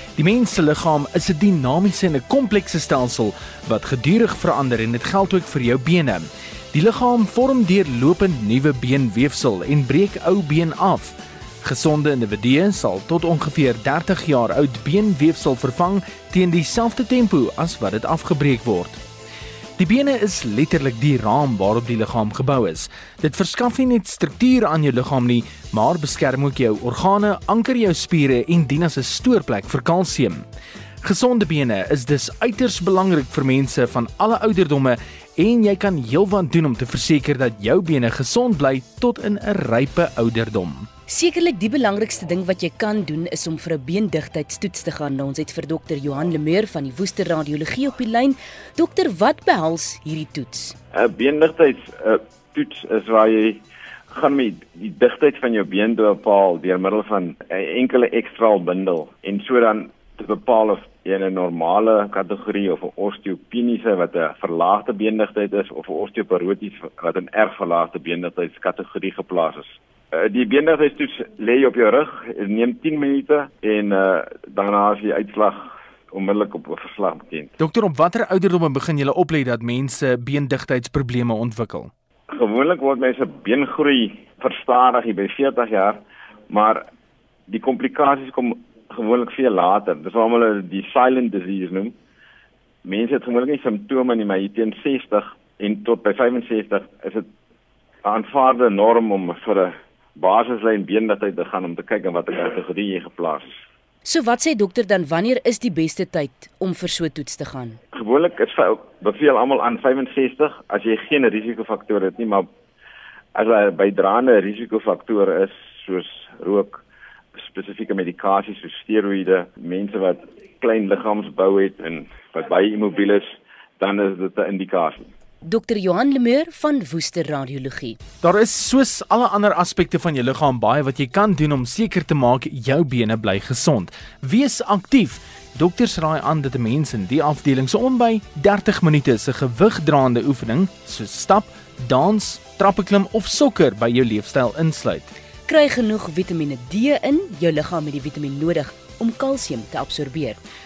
Die mens se liggaam is 'n dinamiese en 'n komplekse stelsel wat gedurig verander en dit geld ook vir jou bene. Die liggaam vorm deurlopend nuwe beenweefsel en breek ou been af. Gesonde individue sal tot ongeveer 30 jaar oud beenweefsel vervang teen dieselfde tempo as wat dit afgebreek word. Die bene is letterlik die raam waarop die liggaam gebou is. Dit verskaf nie net struktuur aan jou liggaam nie, maar beskerm ook jou organe, anker jou spiere en dien as 'n stoorplek vir kalsium. Gesonde bene is dus uiters belangrik vir mense van alle ouderdomme en jy kan heelwat doen om te verseker dat jou bene gesond bly tot in 'n rype ouderdom. Sekerlik die belangrikste ding wat jy kan doen is om vir 'n beendigtheidstoets te gaan. Nou, ons het vir dokter Johan Lemeur van die Woester Radiologie op die lyn. Dokter, wat behels hierdie toets? 'n Beendigtheidstoets is waar jy gaan met die digtheid van jou been bepaal deur middel van 'n enkele ekstra bundel en so dan te bepaal of jy 'n normale kategorie of 'n osteopeniese wat 'n verlaagde beendigtheid is of 'n osteoporotiese wat 'n erg verlaagde beendigheidskategorie geplaas is. Uh, die beendigheidstoets lê op jou rug, neem 10 minute en uh, daarna as jy uitslag onmiddellik op 'n verslag bekend. Dokter, op watter ouderdomme begin jy oplet dat mense beendigtheidsprobleme ontwikkel? Gewoonlik word mense beengroei verstadig by 40 jaar, maar die komplikasies kom gewoonlik veel later. Dis waarom hulle die silent disease noem. Mense het gewoonlik nie simptome nie, maar teen 60 en tot by 65 is dit aanvaarde norm om vir 'n basislyn beendigheid te gaan om te kyk in watter kategorie jy geplaas is. So wat sê dokter dan wanneer is die beste tyd om vir so toets te gaan? Gewoonlik is vir beveel almal aan 65 as jy geen risikofaktore het nie, maar as jy bydraende risikofaktore is soos rook, spesifieke medikasies soos steroïde, mense wat klein liggaamsbou het en wat baie immobiel is, dan is dit 'n indikasie. Dr Johan Lemeur van Woester Radiologie. Daar is soos alle ander aspekte van jou liggaam baie wat jy kan doen om seker te maak jou bene bly gesond. Wees aktief. Dokters raai aan dat 'n mens in die afdeling so onby 30 minute se gewigdraande oefening soos stap, dans, trappeklim of sokker by jou leefstyl insluit. Kry genoeg Vitamiene D in, jou liggaam het die vitamien nodig om kalsium te absorbeer.